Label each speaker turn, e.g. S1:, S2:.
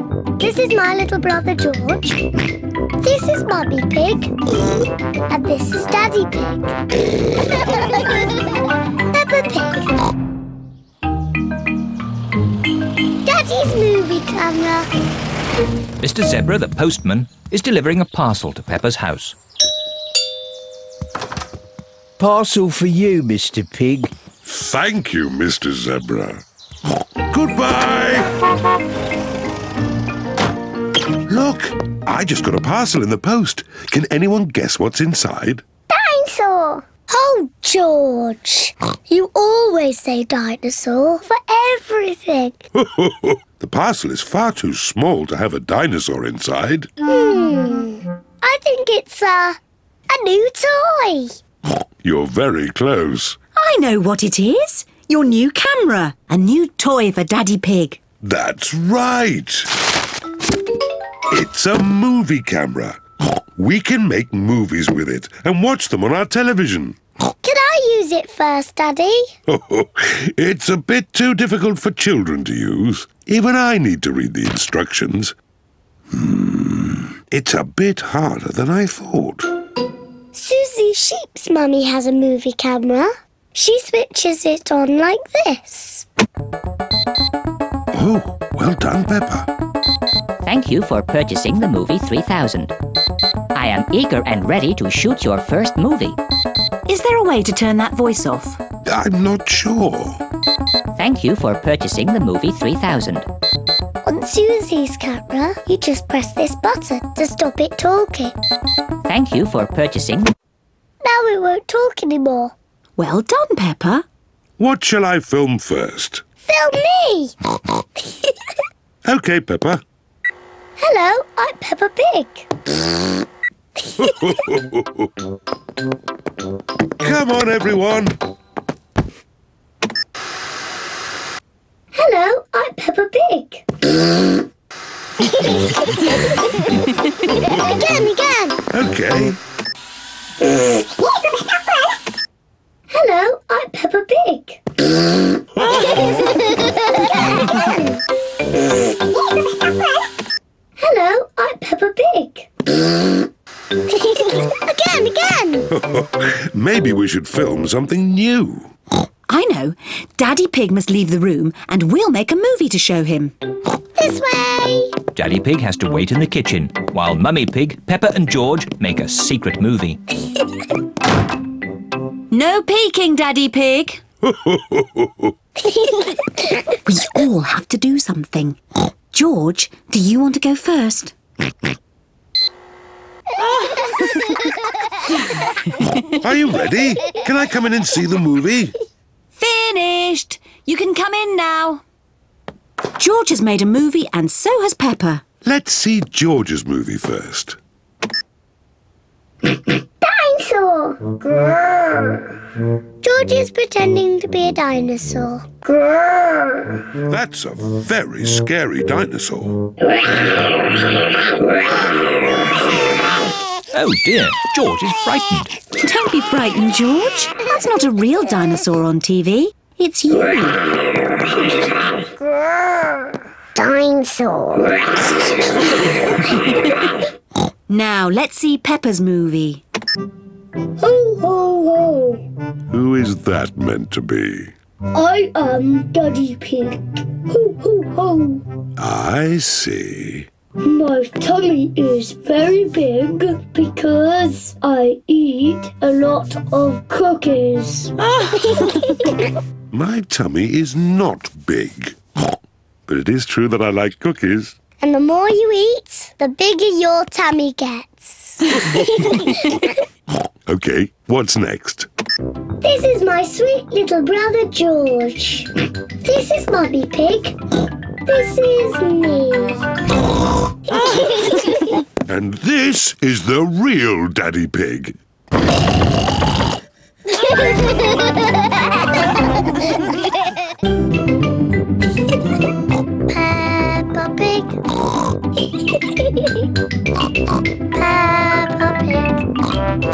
S1: This is my little brother George. This is Mummy Pig. And this is Daddy Pig. Peppa Pig. Daddy's movie camera.
S2: Mr. Zebra, the postman, is delivering a parcel to Peppa's house.
S3: Parcel for you, Mr. Pig.
S4: Thank you, Mr. Zebra. Goodbye! Look, I just got a parcel in the post. Can anyone guess what's inside?
S1: Dinosaur. Oh, George. You always say dinosaur for everything.
S4: The parcel is far too small to have a dinosaur inside.
S1: I think it's a a new toy.
S4: You're very close.
S5: I know what it is. Your new camera. A new toy for Daddy Pig.
S4: That's right. It's a movie camera. We can make movies with it and watch them on our television.
S1: Can I use it first, Daddy?
S4: it's a bit too difficult for children to use. Even I need to read the instructions. Hmm, it's a bit harder than I thought.
S1: Susie Sheep's mummy has a movie camera. She switches it on like this.
S4: Oh, well done, Peppa.
S6: Thank you for purchasing the movie 3000. I am eager and ready to shoot your first movie.
S5: Is there a way to turn that voice off?
S4: I'm not sure.
S6: Thank you for purchasing the movie 3000.
S1: On Susie's camera, you just press this button to stop it talking.
S6: Thank you for purchasing.
S1: Now it won't talk anymore.
S5: Well done, Pepper.
S4: What shall I film first?
S1: Film me!
S4: Okay, Peppa.
S1: Hello, I'm Peppa Pig.
S4: Come on, everyone.
S1: Hello, I'm Peppa Pig. again, again.
S4: Okay.
S1: Hello, I'm Peppa Pig. Hello, I'm Peppa Pig. again, again.
S4: Maybe we should film something new.
S5: I know. Daddy Pig must leave the room and we'll make a movie to show him.
S1: This way.
S2: Daddy Pig has to wait in the kitchen while Mummy Pig, Peppa, and George make a secret movie.
S5: No peeking, Daddy Pig. We all have to do something. George, do you want to go first?
S4: Are you ready? Can I come in and see the movie?
S5: Finished! You can come in now. George has made a movie and so has Pepper.
S4: Let's see George's movie first.
S1: Dinosaur. George is pretending to be a dinosaur.
S4: That's a very scary dinosaur.
S2: Oh dear, George is frightened.
S5: Don't be frightened, George. That's not a real dinosaur on TV. It's you.
S1: Dinosaur.
S5: Now, let's see Pepper's movie.
S1: Ho ho ho.
S4: Who is that meant to be?
S1: I am Daddy Pig. Ho ho ho!
S4: I see.
S1: My tummy is very big because I eat a lot of cookies.
S4: My tummy is not big. But it is true that I like cookies.
S1: And the more you eat, the bigger your tummy gets.
S4: Okay, what's next?
S1: This is my sweet little brother George. This is Mummy Pig. This is me.
S4: And this is the real Daddy Pig.